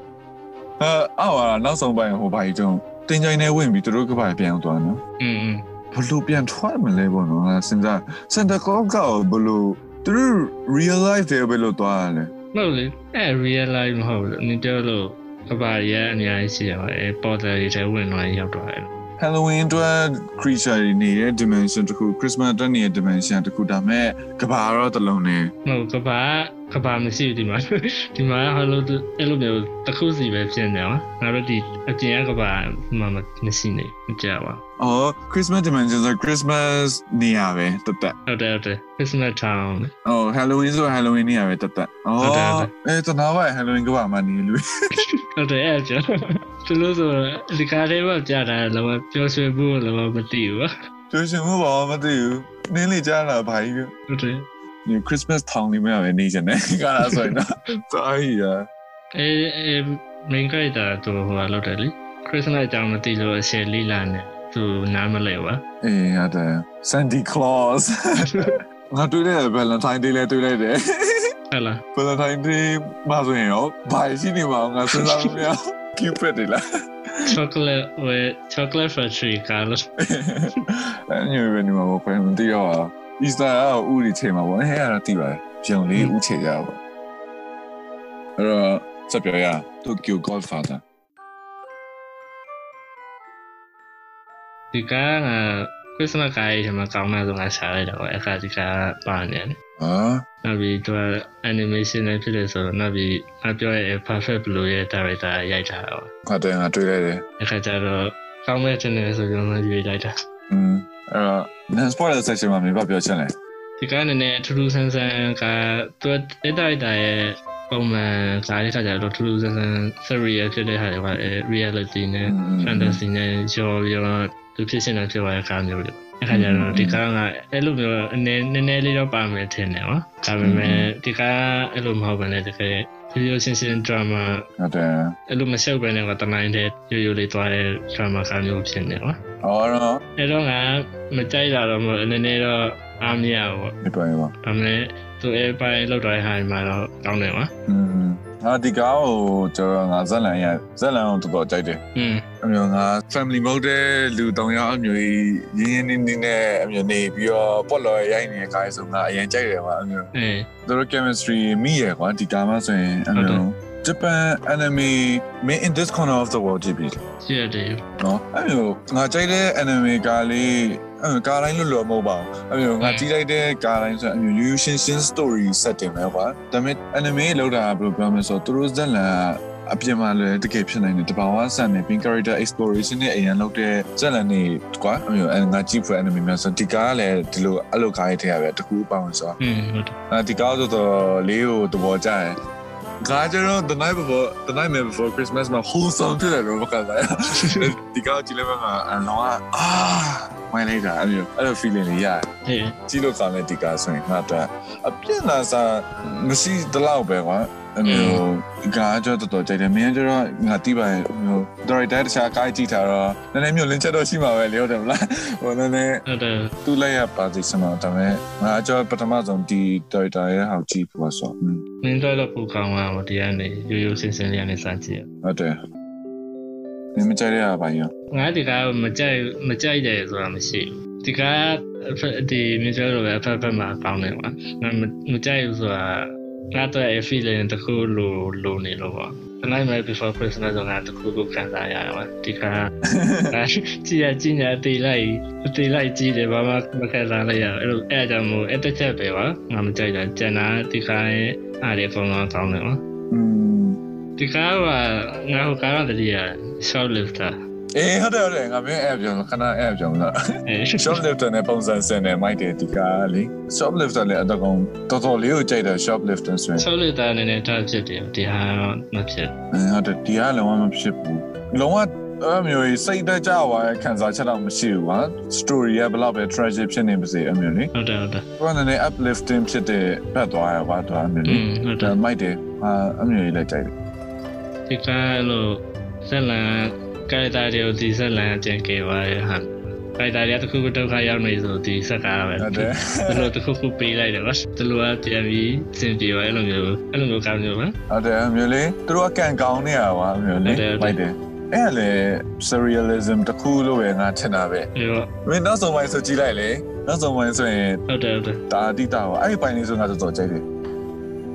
ဟာအော်ဟာနောက်ဆုံးပိုင်းဟိုဘာကြီးတုံးတင်ကြိုင်နဲ့ဝင်ပြီးသူတို့ကဘာပြန်သွားနော် อืมอืม ဘလို့ပြန်ထွက်မလဲပေါ့နော်ငါစဉ်းစားစန်တာကောကကိုဘလို့သူတို့ real life တွေဘယ်လိုသွားရလဲ မဟုတ်လေအဲ real life မဟုတ်ဘူးနင်ပြောလို့အပါရအများကြီးရှိရပါတယ်အဲ portal တွေထဲဝင်လာရောက်သွားတယ် Halloween အတွက် creature တွေနေတဲ့ dimension တစ်ခု Christmas အတွက်နေတဲ့ dimension တစ်ခုဒါပေမဲ့ကဘာတော့တစ်လုံးနဲ့ မဟုတ်ကဘာကဘာမရှိဘူးဒီမှာဒီမှာဟိုလိုအဲ့လိုမျိုးတစ်ခုစီပဲဖြစ်နေအောင်ငါတို့ဒီအပြင်ကကဘာမှမရှိနေမကြပါ အော် Christmas dimension ဆို Christmas နေရာပဲတက်တက် ဟုတ်တယ်ဟုတ်တယ် Christmas town အော် Halloween ဆို Halloween နေရာပဲတက်တက် ဟုတ်တယ်ဟုတ်တယ်အော်အဲတနာပါ Halloween ကဘာမှနေလို့ ဟုတ်တယ်အဲ့ကျန်သူလို့ဆိုတော့ဒီကားလေးပဲကြာတာလောကပျော်ရွှင်ဖို့လောကမသိဘူးပေါ့ ကြိုးရှင်မှုပါမသိဘူးနင်းလေကြားလာဘာကြီးလဲ ဟုတ်တယ် Christmas town နေမှာပဲနေချင် တယ်ခါလာဆို ရင်တော့တာကြီးရာ အဲအဲ main character သူဟိုကလောက်တယ်လေ Christmas အကြောင်းမသိလို့အရှယ်လီလာနဲ့သူနားမလဲပါ เออฮะแต่ Santa Claus ငါတွေ့တဲ့ Valentine Day လဲတွေ့လိုက်တယ် ဟုတ်လား Valentine Day မှာဆိုရင်ရောဘာရှိနေမှာငါစဉ်းစားလို့မရ Cupid တွေလား chocolate with chocolate factory ကလို့ အဲ့ညဘယ်နေမှာပေါ့ခွဲမသိတော့ပါ Easter ကဥရီချိန်မှာပေါ့ဟဲ့အဲ့ဒါတော့သိပါတယ်ပြုံလေးဥချိန်ကြတာပေါ့အဲ့တော့စက်ပြောရ Tokyo Godfather ဒီကားက Christmas ကားရဲ့ဒီမှာကောင်းတဲ့ဆုံးကရှာလိုက်တော့အခါဒီကားပါနေတယ် ဟာ နောက်ပြီးသူက animation နဲ့ဖြစ်တယ်ဆိုတော့နောက်ပြီးအပြောရဲ့ perfect blue ရဲ့ director ရိုက်ထားတာပါ ငါတည်းငါတွေ့လိုက်တယ် အခါကျတော့ကောင်းမဲ့တင်တယ်ဆိုကျွန်တော်ရွေးလိုက်တာ อืมအဲ့တော့ Transport Section မှာမြင်ပါပြောချင်လဲ ဒီကအနေနဲ့ထူးထူးဆန်းဆန်းကသူတက်တိုက်တာရဲ့ပုံမှန်ဇာတ်ရည်ခါကျတော့ထူးထူးဆန်းဆန်း serial ဖြစ်တဲ့ဟာတွေကအဲ reality နဲ့ fantasy နဲ့ genre ရောသူဖြစ်စင်တာဖြစ်သွားတဲ့ကားမျိုးတွေအခါကျတော့ဒီကားကအဲ့လိုမျိုးအနေနည်းနည်းလေးတော့ပါမယ်ထင်တယ်နော်ဒါပေမဲ့ဒီကားအဲ့လိုမဟုတ်ဘဲနဲ့တကယ်ရိုးရိုးရှင်းရှင်း drama ဟုတ်တယ် အဲ့လိုမရှုပ်ဘဲနဲ့ကတမိုင်းတဲ့ရိုးရိုးလေးသွားတဲ့ drama ကားမျိုးဖြစ်နေနော် ။အော်တော့ အဲ့တော့ငါမကြိုက်တာတော့မဟုတ်နည်းနည်းတော့အားမရဘူးပေါ့ ဒီပိုင်းပါ ဒါပေမဲ့သူအဲပိုင်းလောက်တိုင်းဟာဒီမှာတော့ကောင်းတယ်ကွာ ။อืมငါဒီကောင်ကိုကျွန်တော်ငါဇက်လန်ရဇက်လန်ကိုတော်တော်ကြိုက်တယ် อืม ။အမျိုးငါ family mode တဲ့လူတောင်ရောက်အမျိုးကြီးရင်းရင်းနေနေနဲ့အမျိုးနေပြီးတော့ပွက်လော်ရိုက်နေတဲ့ကားဆိုငါအရင်ကြိုက်တယ်ကွာအမျိုး အဲ ။သူတို့ chemistry မိရယ်ကွာဒီကောင်မှဆိုရင်အ ဟုတ်တယ် မျိုး Japan anime main in this corner of the world ကြည့်ပြီ ရှိရတယ် ။နော်အမျိုးငါကြိုက်တဲ့ anime ကားလေးအမျိုးကားတိုင်းလွတ်လွတ်မဟုတ်ပါဘူးအမျိုးငါကြည့်လိုက်တဲ့ကားတိုင်းဆိုရင်အမျိုးရိုးရိုးရှင်းရှင်း story setting ပဲကွာဒါပေမဲ့ anime လောက်တာကဘယ်လိုပြောမလဲဆိုတော့သူတို့ဇက်လန်ကအပြင်မှာလည်းတကယ်ဖြစ်နိုင်တယ်တဘာဝဆန်နေ pin character exploration နဲ့အရင်လောက်တဲ့ဇက်လန်တွေကွာအမျိုးအဲ့ငါကြည့်ဖွယ် anime များဆိုဒီကားကလည်းဒီလိုအဲ့လိုကားတွေထည့်ရပဲတကူပါဝင်ဆိုတော့ อืมဟုတ်တယ် အာဒီကောက်တော့တော်လေးကိုသဘောကျတယ်။ငါကျတော့ the night before the night before Christmas မှာ whole song ဖြစ်တယ်လို့မကစားရ။ဒီကောက်ကြည့်လိုက်မှကအလောင်းကအာဝင်လိုက်တာအဲ့လိုအဲ့လို feeling လေးရတယ် အေး ။ကြည့်လို့ကောင်းတဲ့ဒီကောက်ဆိုရင်ငါအတော့အပြစ်လာစားမရှိတလောက်ပဲကွာ အဲ့လိုငါကြောတော်တော်ကြိုက်တယ်မင်းကကျတော့ငါတိပါရင်ဟို director တခြားကားကြည့်တာတော့နည်းနည်းမျိုးလင်းချက်တော့ရှိမှာပဲလေဟုတ်တယ်မလားဟိုနည်းနည်း ဟုတ်တယ် သူ့လိုက်ရပါသေးစမှာဒါပေမဲ့ငါကြောပထမဆုံးဒီ director ရဲ့ဟောက်ကြည့်ပါဆိုတော့ မင်းတို့လည်းပူကောင်းအောင်တရားနေရိုးရိုးစင်စင်လေးကနေစကြည့် ဟုတ်တယ်မင်းမကြိုက်ရပါဘူး ရငါဒီကားကိုမကြိုက်မကြိုက်တယ်ဆိုတာမရှိဘူးဒီကားအဖက်ဒီမင်းတို့လိုပဲအဖက်ဖက်မှာကောင်းတယ်ကွာငါမမကြိုက်ဘူးဆိုတာငါတော့ feeling တစ်ခုလိုလိုနေလို့ပေါ့ tonight my before christmas ဆိုတာတစ်ခုခုခံစားရတယ်ကွာဒီကား အဲ့ကြည်ရကြည်ညာတေးလိုက်တေးလိုက်ကြည်တယ်ဘာမှမခက်စားလိုက်ရဘူးအဲ့လိုအဲ့ဒါကြောင့်မို့အဲ့တစ်ချက်ပဲပါငါမကြိုက်တာကျန်တာဒီခါရင်အားရပုံတော့ကောင်းတယ်နော် อืม ဒီခါကငါဟိုကားတော့တတိယ short lifter เออဟုတ်တယ်ဟုတ်တယ်ငါမင်း app ပြောလို့ခဏ app ပြောလို့ အဲ့ shoplifter နဲ့ပုံစံစင်နဲ့ mic တွေဒီကလေ shoplifter လည်းအတော့ကောင်တော်တော်လေးကိုကြိုက်တယ် shoplifter ဆိုရင် short lifter နည်းနည်းတော့ဖြစ်တယ်ဒီဟာတော့မဖြစ် အင်းဟုတ်တယ်ဒီကလုံးဝမဖြစ်ဘူးလုံးဝအဲ့မျိုးကြီးစိတ်တက်ကြွားရဲ့ခံစားချက်တော့မရှိဘူးကွာ story ကဘယ်လောက်ပဲ tragic ဖြစ်နေပါစေအမျိုးလေ ဟုတ်တယ်ဟုတ်တယ် ကိုယ်ကလည်း uplifting ဖြစ်တဲ့ဖတ်သွားရပါတော့အမျိုး อื လေ มဟုတ်တ ဒါ ယ် mic တွေအာအမျိုးကြီးလည်းကြိုက်တယ် ဒီခါအဲ့လိုဇက်လန်ကာရက်တာတွေကိုဒီဇက်လန်အကျင့်ကေပါရဲ့ဟာကာရက်တာတွေကတစ်ခုခုဒုက္ခရောက်နေဆိုဒီဇက်ကားပဲ ဟုတ်တယ် ဘယ်လိုတစ်ခုခုပေးလိုက်တယ်ဗျသူတို့ကပြန်ပြီးစင်ပြေပါအဲ့လိုမျိုးအဲ့လိုမျိုးကောင်းမျိုးဗျ ဟုတ်တယ်အမျိုးလေသူတို့ကကန်ကောင်းနေတာပါအမျိုးလေ ဟုတ်တယ်ဟုတ် mic တယ် တွေအဲ့ဒါလေ surrealism တစ်ခုလို့ပဲငါထင်တာပဲ အဲ့တော့ မင်းနောက်ဆုံးပိုင်းဆိုကြည့်လိုက်လေနောက်ဆုံးပိုင်းဆိုရင် ဟုတ်တယ်ဟုတ်တယ် ဒါအတိတာပါအဲ့ဒီပိုင်းလေးဆိုငါတော်တော်ကြိုက်တယ်